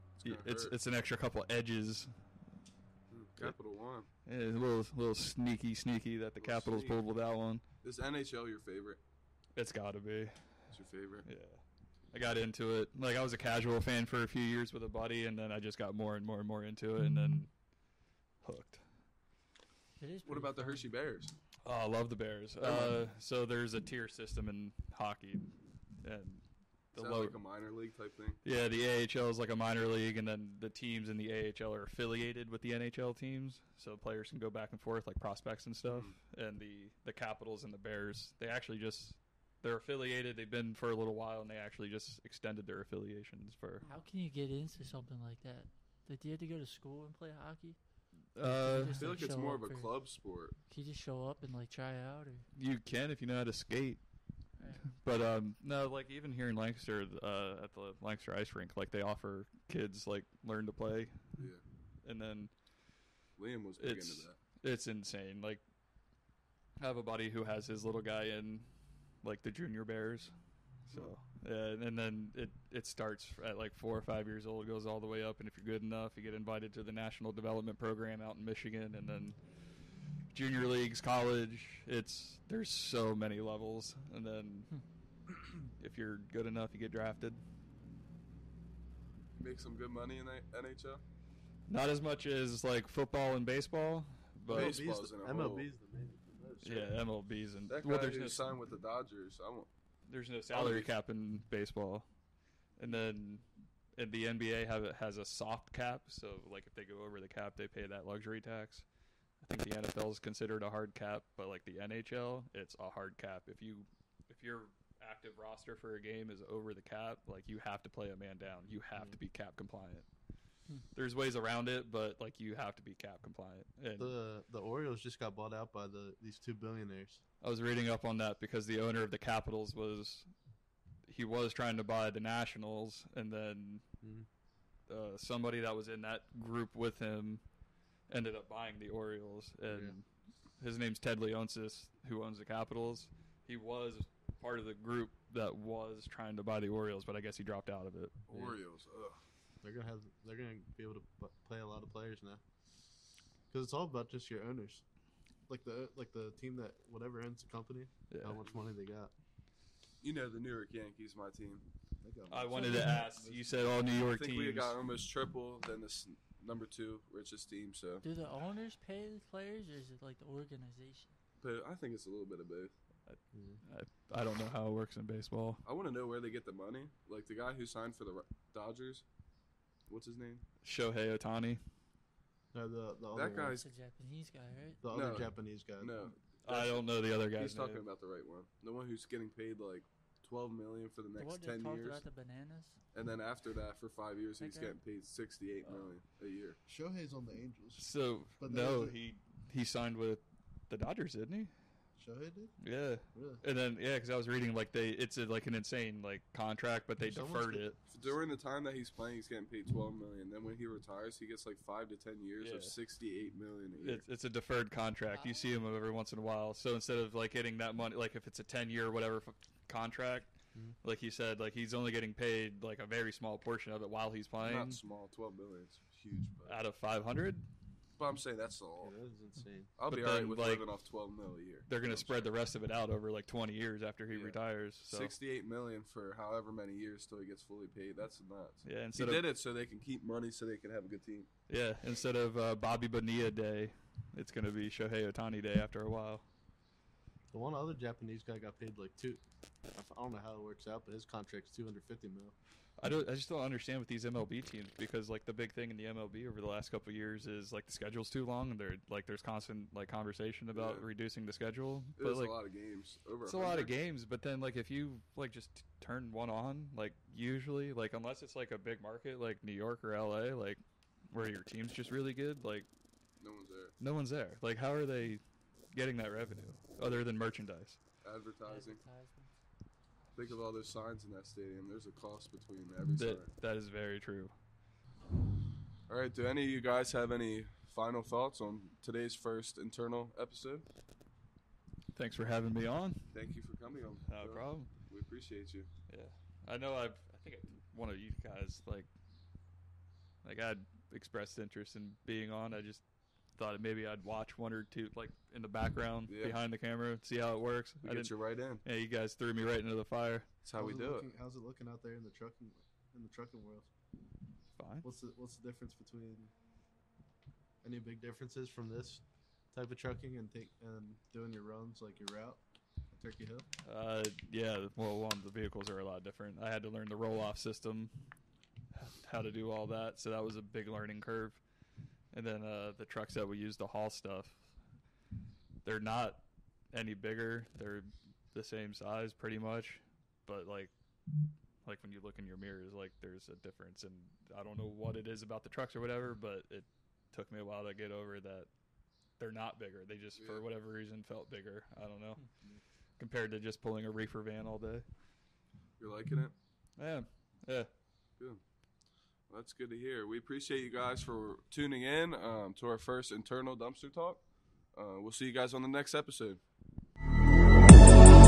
It's it's gonna it's, hurt. an extra couple edges. Mm, Capital One. Yeah, it's a little little sneaky, sneaky that the Little Capitals sneak. pulled with that one. Is NHL your favorite? It's got to be. It's your favorite. Yeah. I got into it. Like I was a casual fan for a few years with a buddy and then I just got more and more and more into it and then hooked. It is What pretty about the fun. Hershey Bears? Oh, I love the Bears. Oh. Uh, so there's a tier system in hockey and the Is that low like a minor league type thing? Yeah, the AHL is like a minor league and then the teams in the AHL are affiliated with the NHL teams, so players can go back and forth like prospects and stuff. Mm. And the the Capitals and the Bears, they actually just they're affiliated. They've been for a little while, and they actually just extended their affiliations for How can you get into something like that? Like, do you have to go to school and play hockey? Uh, I Just, feel like it's show more up of a for- club sport. Can you just show up and like try out or? you can if you know how to skate. But um, no, like even here in Lancaster, uh, at the Lancaster Ice Rink, like they offer kids like learn to play, Yeah, and then Liam was big It's- into that. it's insane. Like, I have a buddy who has his little guy in, like the junior bears, so and, and then it it starts at like four or five years old, goes all the way up, and if you're good enough, you get invited to the national development program out in Michigan, and then junior leagues, college. It's there's so many levels, and then Hmm. if you're good enough, you get drafted. Make some good money in the NHL. Not as much as like football and baseball, but Base- baseball's the, in a hole. MLB's the main. that's true. yeah, MLBs and That guy well, there's who no signed with the Dodgers, I want. there's no salary leave. cap in baseball, and then and the NBA have has a soft cap, so like if they go over the cap, they pay that luxury tax. I think the NFL is considered a hard cap, but like the NHL, it's a hard cap. If you if your active roster for a game is over the cap, like you have to play a man down. You have to be cap compliant. Hmm. There's ways around it, but like you have to be cap compliant. And The the Orioles just got bought out by the these two billionaires. I was reading up on that because the owner of the Capitals was he was trying to buy the Nationals, and then Mhm. Mm-hmm. uh, somebody that was in that group with him ended up buying the Orioles, and his name's Ted Leonsis, who owns the Capitals. He was part of the group that was trying to buy the Orioles, but I guess he dropped out of it. Yeah. Orioles. Ugh. They're gonna have they're gonna be able to bu- play a lot of players now, because it's all about just your owners, like the like the team that whatever owns the company, Yeah. Oh. how much money they got. You know the New York Yankees, my team. They got I money. wanted to ask. You said all New I York think teams. we got almost triple than this number two richest team. So, Do the owners pay the players, or is it like the organization? but I think it's a little bit of both. Yeah. I don't know how it works in baseball. I want to know where they get the money. Like the guy who signed for the Ro- Dodgers. What's his name? Shohei Otani. No, the the That other guy- one, Guys- It's a Japanese guy, right? the other No. Japanese guy. No, I don't know the other he's guy's talking name. about the right one. The one who's getting paid like twelve million for the The one next that ten talked years, about the bananas. and then after that, for five years, That he's guy? getting paid sixty-eight Oh. million a year. Shohei's on the Angels. So But that no, was it. he he signed with the Dodgers, didn't Shohei did he? Yeah, really. and then yeah, because I was reading like they it's a, like an insane like contract, but they Someone's deferred get- it. During the time that he's playing, he's getting paid twelve million. Then when he retires, he gets like five to ten years of Yeah. sixty-eight million a year. It's, it's a deferred contract. You see him every once in a while. So instead of like getting that money, like if it's a ten year whatever f- contract, Mhm. like he said, like he's only getting paid like a very small portion of it while he's playing Not small, twelve million. It's huge, but, out of five hundred. but I'm saying that's all. that is insane. I'll but be alright then, with like, living off twelve mil a year. They're gonna I'm spread the sorry. rest of it out over like twenty years after he Yeah. retires. So sixty-eight million for however many years till he gets fully paid. That's nuts. yeah, He instead of did it so they can keep money, so they can have a good team. Yeah, instead of uh, Bobby Bonilla Day, it's going to be Shohei Otani Day after a while. The one other Japanese guy got paid like two. I don't know how it works out, but his contract's two hundred fifty mil. I don't. I just don't understand with these MLB teams because like the big thing in the MLB over the last couple of years is like the schedule's too long and there like there's constant like conversation about Yeah. reducing the schedule. It but was like a lot of games. Over it's a lot of 100. games, but then like if you like just t- turn one on, like usually like unless it's like a big market like New York or LA, like where your team's just really good, like No one's there. no one's there. Like how are they getting that revenue other than merchandise? Advertising. Advertisements. Think of all those signs in that stadium. There's a cost between every That sign. that is very true. All right. Do any of you guys have any final thoughts on today's first internal episode? Thanks for having me on. Thank you for coming on. No Joe. problem. We appreciate you. Yeah, I know. I've I think I, one of you guys like like I'd expressed interest in being on. I just thought that maybe I'd watch one or two like in the background Yeah. behind the camera, see how it works. We I get didn't. you right in. yeah, you guys threw me right into the fire. That's how we How's do looking, How's it looking out there in the trucking in the trucking world? Fine. What's the what's the difference between any big differences from this type of trucking and take and doing your runs like your route at Turkey Hill? Uh, yeah. Well, one the vehicles are a lot different. I had to learn the roll off system, how to do all that. So that was a big learning curve. And then uh, the trucks that we use to haul stuff, they're not any bigger. They're the same size pretty much, but like. Like when you look in your mirrors, like there's a difference, and I don't know what it is about the trucks or whatever, but it took me a while to get over that they're not bigger. They just, Yeah. for whatever reason, felt bigger. I don't know Hmm. compared to just pulling a reefer van all day. You're liking it? Yeah, yeah. Well, that's good to hear. We appreciate you guys for tuning in um, to our first internal dumpster talk. Uh, we'll see you guys on the next episode.